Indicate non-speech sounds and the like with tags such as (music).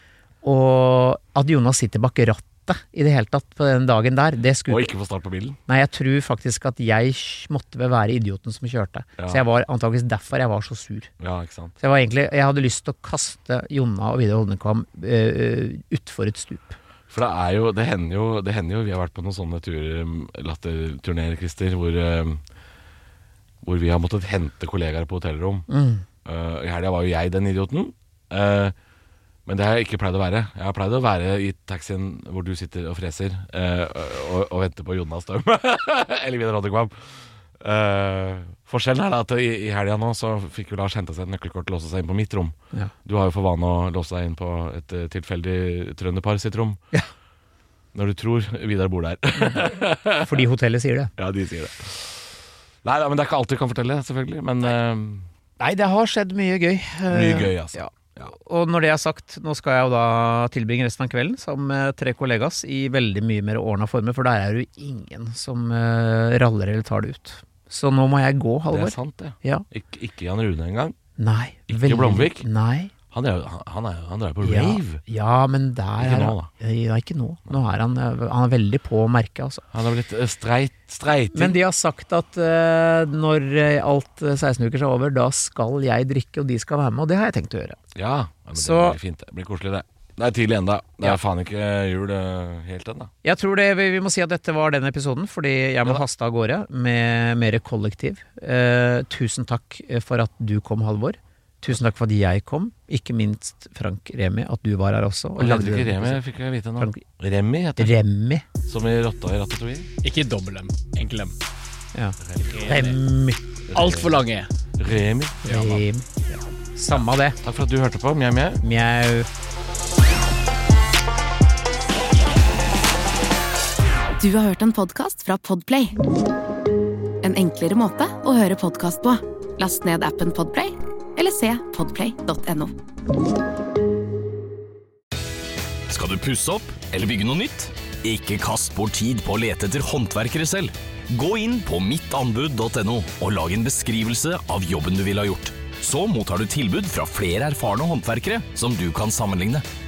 Og at Jonas sitter bak rattet i det hele tatt på den dagen der, det Og skulle ikke få start på bilen. Nei, jeg tror faktisk at jeg sj- måtte vel være idioten som kjørte. Ja. Så jeg var antakeligvis derfor jeg var så sur. Ja, ikke sant. Så jeg var egentlig Jeg hadde lyst til å kaste Jonna og Vidar Holmenkollen uh, utfor et stup. For det er jo Det hender jo, det hender jo vi har vært på noen sånne turer, mm, latterturneer, Christer, hvor, eh, hvor vi har måttet hente kollegaer på hotellrom. Eh, I helga var jo jeg den idioten. eh, men det har jeg ikke pleid å være. Jeg har pleid å være i taxien hvor du sitter og freser eh, og, og venter på Jonas Støm. (laughs) Eller Vidar Oddekvam. Eh, forskjellen er da at i, i helga nå så fikk jo Lars henta seg et nøkkelkort og låse seg inn på mitt rom. Ja. Du har jo for vane å låse deg inn på et eh, tilfeldig trønderpar sitt rom. Ja. Når du tror Vidar bor der. (laughs) Fordi hotellet sier det. ja, de sier det. Nei, da, men det er ikke alt vi kan fortelle, selvfølgelig. Men eh, Nei, det har skjedd mye gøy. eh, mye gøy, altså. ja. Og når det er sagt, nå skal jeg jo da tilbringe resten av kvelden sammen med tre kollegas i veldig mye mer ordna former, for der er det jo ingen som eh, raller eller tar det ut. Så nå må jeg gå, det Halvor. er sant, det. Ja. Ik ikke Jan Rune engang. Nei. Ikke Blomvik? Nei. Han dreier jo- han- han er jo- han dreier på Ja, rave. ja, men der Ikke er nå, han Nei, Nei, ikke nå. Nå er han, eh, han er veldig på merket, altså. Han er blitt eh, streit, streiting. Men de har sagt at eh, når eh, alt eh, 16 uker er over, da skal jeg drikke, og de skal være med, og det har jeg tenkt å gjøre. Ja, ja, men Så- det blir fint. Det blir koselig, det. Det er tidlig ennå. Det er Ja. faen ikke jul eh, helt ennå. Jeg tror det, vi, vi må si at dette var den episoden, fordi jeg må Ja da. haste av gårde med mer kollektiv. Eh, tusen takk for at du kom, Halvor. Tusen takk for at jeg kom. Ikke minst Frank Remi, at du var her også. og Jeg lagde heter ikke den Remi, fikk jeg vite nå. Frank- Remi heter det. Remi. Som i rotta i ratatouille. Ikke dobbel M. Enkel M. Ja. Remi. Altfor lang E. Remi. Ja, da. Remi. Samme det. Takk for at du hørte på. Mjau, mjau. Mjau. Du har hørt en podcast fra Podplay En enklere måte å høre podcast på Last ned appen Podplay Eller se podplay.no Skal du pusse opp eller bygge noe nytt? Ikke kast bort tid på å lete etter håndverkere selv. Gå inn på mittanbud.no og lag en beskrivelse av jobben du ville ha gjort. Så mottar du tilbud fra flere erfarne håndverkere som du kan sammenligne.